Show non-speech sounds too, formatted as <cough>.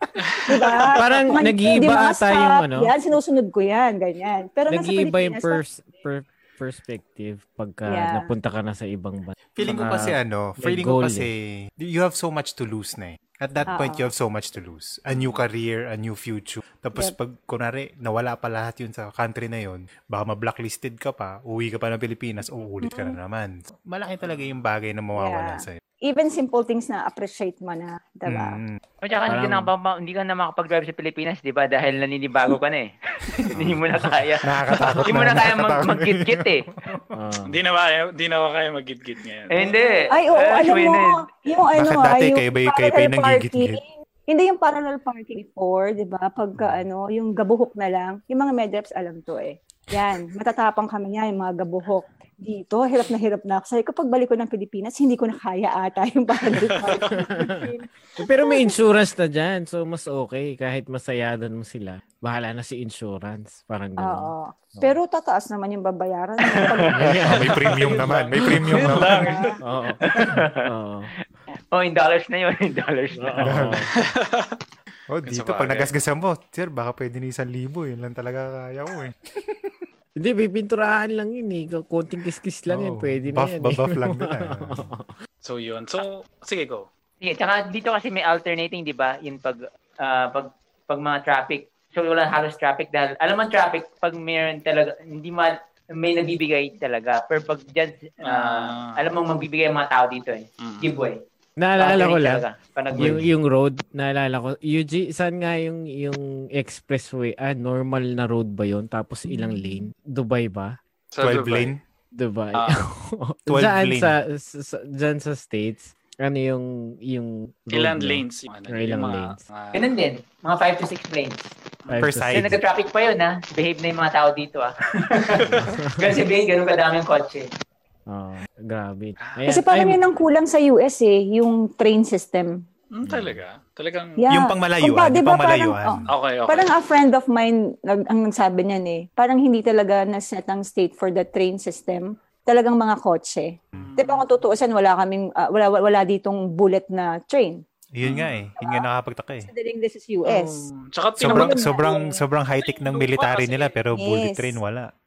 Diba? Parang Mga nag-iiba hindi, mga ata stop, yung ano? Yan, sinusunod ko yan, ganyan. Pero nasa Nag-iiba yung Pilipinas, pers- per- perspective pagka Yeah. napunta ka na sa ibang bansa. Feeling ko Mga- kasi ano, Ah, may feeling goal eh. ko kasi you have so much to lose na eh. At that point, you Oo. have so much to lose. A new career, a new future. Tapos pag, kunwari, nawala pa lahat yun sa country na yun, baka ma-blacklisted ka pa, uwi ka pa ng Pilipinas, uulit ka na naman. So, Malaki talaga yung bagay na mawawala Mm-hmm. Yeah. sa'yo. even simple things na appreciate mo na, diba? Mm. O tsaka hindi, ka Parang- nakapa- hindi ka na makapag-drive sa Pilipinas, di ba? Dahil naninibago <laughs> ka na eh. hindi mo na kaya. Nakakatakot Hindi mo na kaya mag- nakakatakot. mag-kit-kit eh. Ah. Hindi na ba kayo, hindi na ba kayo magigit ngayon? Eh, hindi. Ay, oo, Eh, alam mo, Sweden. yung ano, Bakit dati ay, yung kayo ba- kayo ba yung parallel nanggigit-git? parking. Hindi yung parallel parking before, di ba? Pagka ano, yung gabuhok na lang. Yung mga medreps alam to eh. Yan, matatapang kami niya, yung mga gabuhok. dito, hirap na hirap na ako. Sabi ko, pagbalik ko ng Pilipinas, hindi ko na kaya ata yung <laughs> budget. Eh, Pero may insurance na dyan. So, mas okay. Kahit masayadan mo sila, bahala na si insurance. Parang gano'n. Oo. Pero tataas naman yung <laughs> babayaran. Ah, may premium naman. May premium Yun naman. lang. <laughs> Oo. Oo. Oh, in dollars na yun. <laughs> In dollars na. Oo. Oh, Sa dito, bagay. pag nagasgasan mo, sir, baka pwede na isang libo. Yun lang talaga kaya ko eh. Hindi, pipinturahan lang yun eh. Konting kiss-kiss lang yun. Oo. Pwede Buff- na yan. eh. babuff lang din, ah. So, yun. So, sige, go. Sige, tsaka dito kasi may alternating, di ba? Yung pag, ah, pag, pag mga traffic. So, wala halos traffic dahil, alam mo traffic, pag mayroon talaga, hindi ma, may nagbibigay talaga. Pero pag dyan, ah, Ah. alam mo magbibigay ang mga tao dito eh. Mm. Giveaway. <laughs> Naalala ko Alternate lang. talaga. Panag- Yung, yung road, naalala ko. UG, saan nga yung, yung expressway? Ah, normal na road ba yun? Tapos ilang Hmm. lane? Dubai ba? 12 lane. Dubai. <laughs> Ah. 12 Diyan lane. Sa, sa, sa- dyan sa States, ano yung, yung road Ilan ah, nyo? lanes? Ano, Or ilang lanes. Ganun din. Mga 5 to 6 lanes. Five Per to side. Kasi Ay, nagka-traffic pa yun, ha? Behave na yung mga tao dito, <laughs> ha? Kasi sabihin, ganun kadaming kotse. Oh, grabe. Ayan. Kasi parang Ay, yun ang kulang sa US eh, yung train system. Mm, talaga? Talagang... Yeah. Yung pangmalayuan, Kumpa- di yung ah. ba pangmalayuan. parang- oh, Okay, okay. Parang a friend of mine nag, ang nagsabi niyan eh, parang hindi talaga na-set ang state for the train system, talagang mga kotse. Hmm. Di ba kung tutuusin, wala, kaming, ah, wala, wala ditong bullet na train. Yun nga eh. Yun nga nakakapagtaka eh. Considering this is US. Um, tsaka Sobrang, tinamang... Sobrang- sobrang, sobrang high-tech ng military nila pero bullet Yes. train wala.